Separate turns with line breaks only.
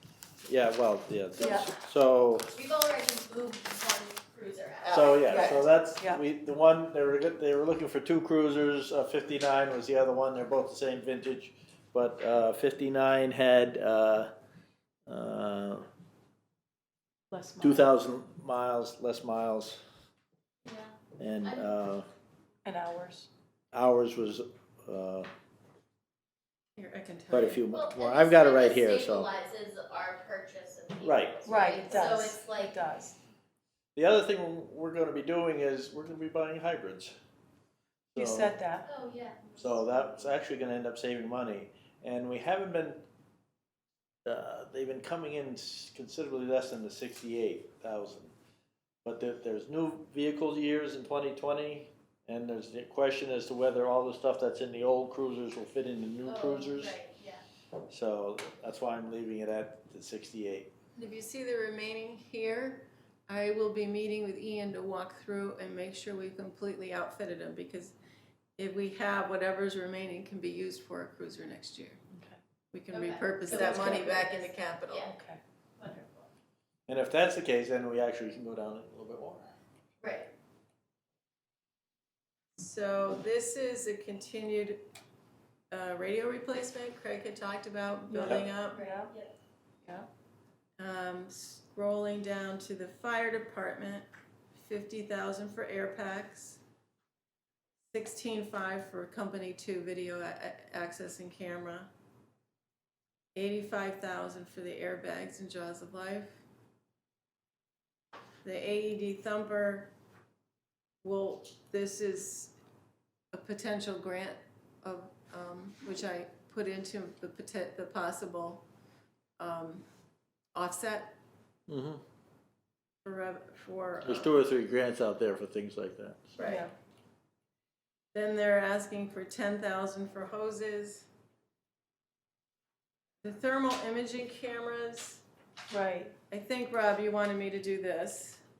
yeah, well, yeah,
Yeah.
so,
We've already moved one cruiser out.
so, yeah, so that's,
Uh, Yeah.
we, the one, they were, good- they were looking for two cruisers, uh, fifty-nine was the other one, they're both the same vintage. But, uh, fifty-nine had, uh, uh,
Less miles.
two thousand miles, less miles,
Yeah.
and,
I'm-
uh,
And hours.
ours was, uh,
Here, I can tell
quite a
you.
few
Well,
more.
and
Well,
this
I've got it
kinda
right here, so.
Stabilizes our purchase of vehicles.
Right.
Right, it does.
So it's like,
does.
The other thing we're gonna be doing is, we're gonna be buying hybrids.
You
So-
said that.
oh, yeah.
So that's actually gonna end up saving money, and we haven't been, uh, they've been coming in s- considerably less than the sixty-eight thousand. But there, there's new vehicle years in twenty twenty, and there's the question as to whether all the stuff that's in the old cruisers will fit in the new
Oh,
cruisers.
Right, yeah.
So that's why I'm leaving it at the sixty-eight.
If you see the remaining here, I will be meeting with Ian to walk through and make sure we've completely outfitted them because if we have whatever's remaining can be used for a cruiser next year.
Okay.
We can
Okay.
repurpose
So
that
it's
money
good.
back into capital.
Yeah.
Okay.
Wonderful.
And if that's the case, then we actually can go down a little bit more.
Right.
So this is a continued uh, radio replacement Craig had talked about building up.
Yeah.
Yep.
Um, Scrolling down to the fire department, fifty thousand for air packs, sixteen-five for company two video a- a- access and camera, eighty-five thousand for the airbags and jaws of life. The AED thumper, well, this is a potential grant of, um, which I put into the poten- the possible, um, offset
Mm-hmm.
for, rev- for.
There's
uh,
two or three grants out there for things like that.
Right.
Yeah.
Then they're asking for ten thousand for hoses. The thermal imaging cameras,
Right.
I think, Rob, you wanted me to do this,